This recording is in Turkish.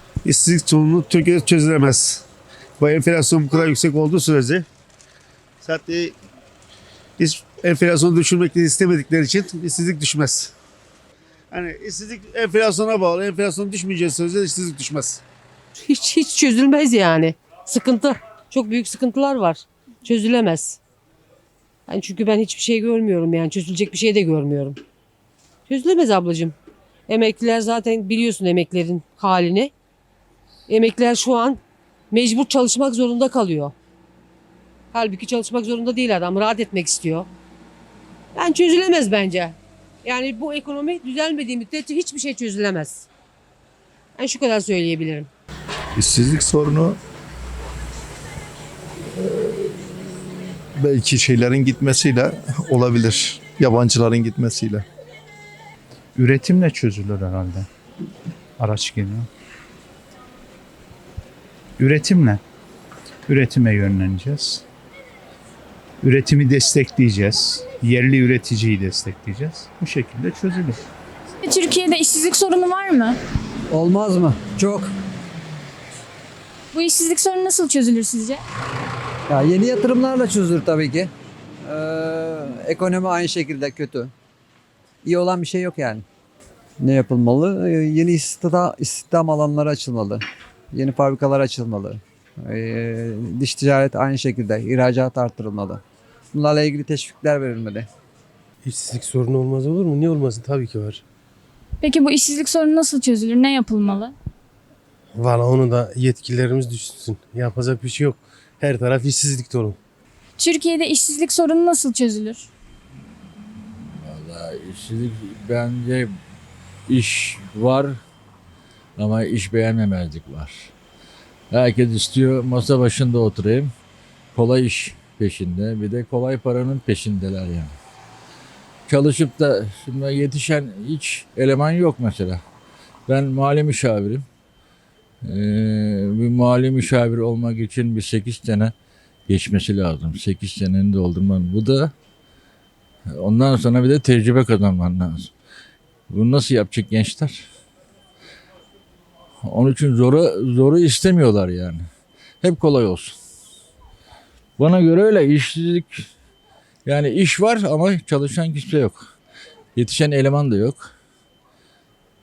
İşsizlik sorunu Türkiye'de çözülemez. Bu enflasyon bu kadar yüksek olduğu sürece zaten hiç enflasyonu düşürmek de istemedikleri için işsizlik düşmez. Hani işsizlik enflasyona bağlı. Enflasyon düşmeyeceği sürece işsizlik düşmez. Hiç hiç çözülmez yani. Sıkıntı. Çok büyük sıkıntılar var. Çözülemez. Yani çünkü ben hiçbir şey görmüyorum yani. Çözülecek bir şey de görmüyorum. Çözülemez ablacığım. Emekliler zaten biliyorsun emeklerin halini. Emekliler şu an mecbur çalışmak zorunda kalıyor. Halbuki çalışmak zorunda değil adam. Rahat etmek istiyor. Yani çözülemez bence. Yani bu ekonomi düzelmediği müddetçe hiçbir şey çözülemez. Ben şu kadar söyleyebilirim. İşsizlik sorunu e, belki şeylerin gitmesiyle olabilir. Yabancıların gitmesiyle. Üretimle çözülür herhalde. Araç geliyor. Üretimle. Üretime yönleneceğiz. Üretimi destekleyeceğiz. Yerli üreticiyi destekleyeceğiz. Bu şekilde çözülür. Türkiye'de işsizlik sorunu var mı? Olmaz mı? Çok. Bu işsizlik sorunu nasıl çözülür sizce? Ya yeni yatırımlarla çözülür tabii ki. Ee, ekonomi aynı şekilde kötü. İyi olan bir şey yok yani. Ne yapılmalı? Ee, yeni istihdam, istihdam alanları açılmalı. Yeni fabrikalar açılmalı. Ee, dış ticaret aynı şekilde. ihracat artırılmalı. Bunlarla ilgili teşvikler verilmeli. İşsizlik sorunu olmaz olur mu? Niye olmasın? Tabii ki var. Peki bu işsizlik sorunu nasıl çözülür? Ne yapılmalı? Valla onu da yetkililerimiz düşünsün. Yapacak bir şey yok. Her taraf işsizlik dolu. Türkiye'de işsizlik sorunu nasıl çözülür? Valla işsizlik bence iş var ama iş beğenmemezlik var. Herkes istiyor masa başında oturayım. Kolay iş peşinde bir de kolay paranın peşindeler yani. Çalışıp da şimdi yetişen hiç eleman yok mesela. Ben mali müşavirim. Ee, bir mali müşavir olmak için bir 8 sene geçmesi lazım. 8 senenin doldurman. Bu da Ondan sonra bir de tecrübe kazanman lazım. Bunu nasıl yapacak gençler? Onun için zoru, zoru istemiyorlar yani. Hep kolay olsun. Bana göre öyle işsizlik yani iş var ama çalışan kimse yok. Yetişen eleman da yok.